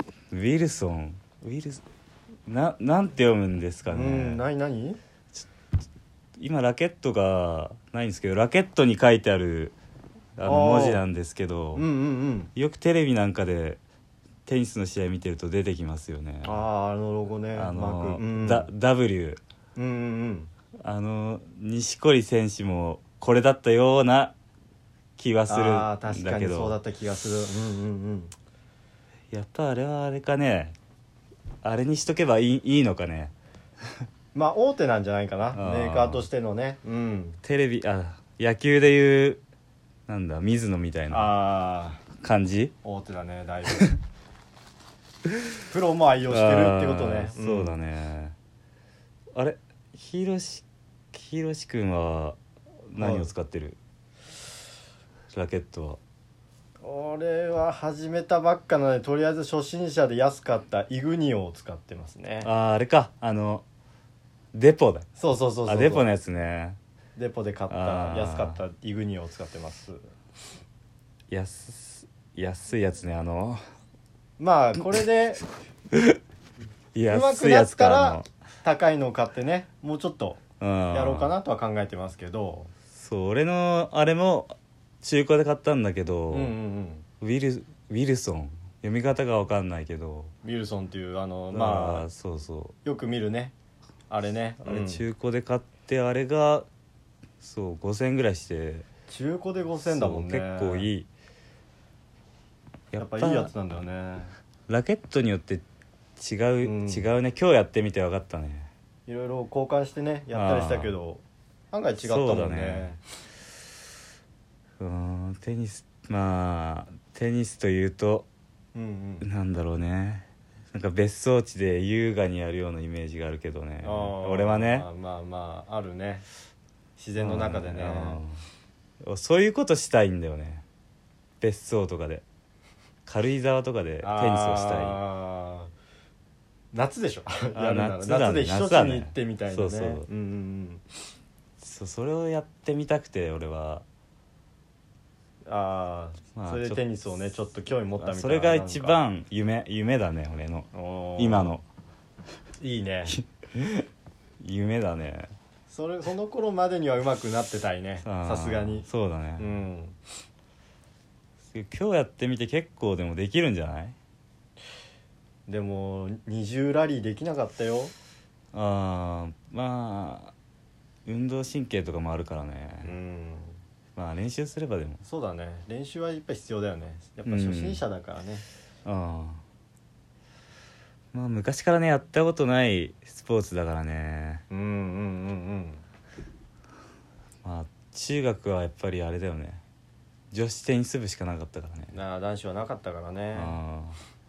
ウィルソンウィルソンななんて読むんですかうね、ん、なになに今ラケットがないんですけどラケットに書いてあるあのあー文字なんですけど、うんうんうん。よくテレビなんかでテニスの試合見てると出てきますよねああ、あのロゴね。あマーのク。うん。だ W うんうんうん。あの錦織選手もこれだったような気はするああ、確んかだけにどそうだった気がする。うんうんやっぱあれはあれかねあれにしとけばいいいいのかねうん。まあ、大手なんじゃないかな。ーメーカーとしてのね。うん。テレビあ野球でいうなんだ水野みたいなああ、感じ大手だね、だいぶ。 プロも愛用してるってことね。あーそうだね。ね、あれひろしひろしくんは何を使ってる、ラケット俺は始めたばっかなので、とりあえず初心者で安かったイグニオを使ってますね。はあーあれかあのデポだそうそうそうそうあデポのやつねデポで買ったあー安かったイグニオを使ってます安安いやつねあのまあこれでうま 安くいなやっつたから高いのを買ってねもうちょっとあのうんやろうかなとは考えてますけどそう俺のあれも中古で買ったんだけうど、んうんうんウィルウィルソン読み方が分かんないけどウィルソンっていうあのままあそうそうあよく見るねあれねあれうん中古で買ってあれがそう5000円ぐらいして中古で5000だもんそねう結構いいいやっぱいいやつなんだよねラケットによって違う、うん違うね今日やってみて分かったねいろいろ交換してねやったりしたけど案外違ったもんそうねだねうーんテニスまあテニスというとうんうんなんだろうねなんか別荘地で優雅にやるようなイメージがあるけどねあー俺はねまあまあまああるね自然の中でねうんそういうことしたいんだよね別荘とかで軽井沢とかでテニスをしたいあー夏でしょやるなら夏夏,、だねで避暑夏地だねに行ってみたいなねそうそうんんんそそれをやってみたくて俺はああ、まあそれでテニスをねちょっと興味持ったみたいなそれが一なんか番夢夢だね俺のおー今のいい ね夢だねそれその頃までには上手くなってたいねあーさすがにそうだねう、ん今日やってみて結構でもできるんじゃないでも二重ラリーできなかったよあーまあ運動神経とかもあるからね、うんまあ練習すればでもそうだね練習はやっぱ必要だよねやっぱ初心者だからね、ああまあ昔からねやったことないスポーツだからねうん、うんうんうんまあ中学はやっぱりあれだよね女子テニス部しかなかったからねなあ男子はなかったからねああ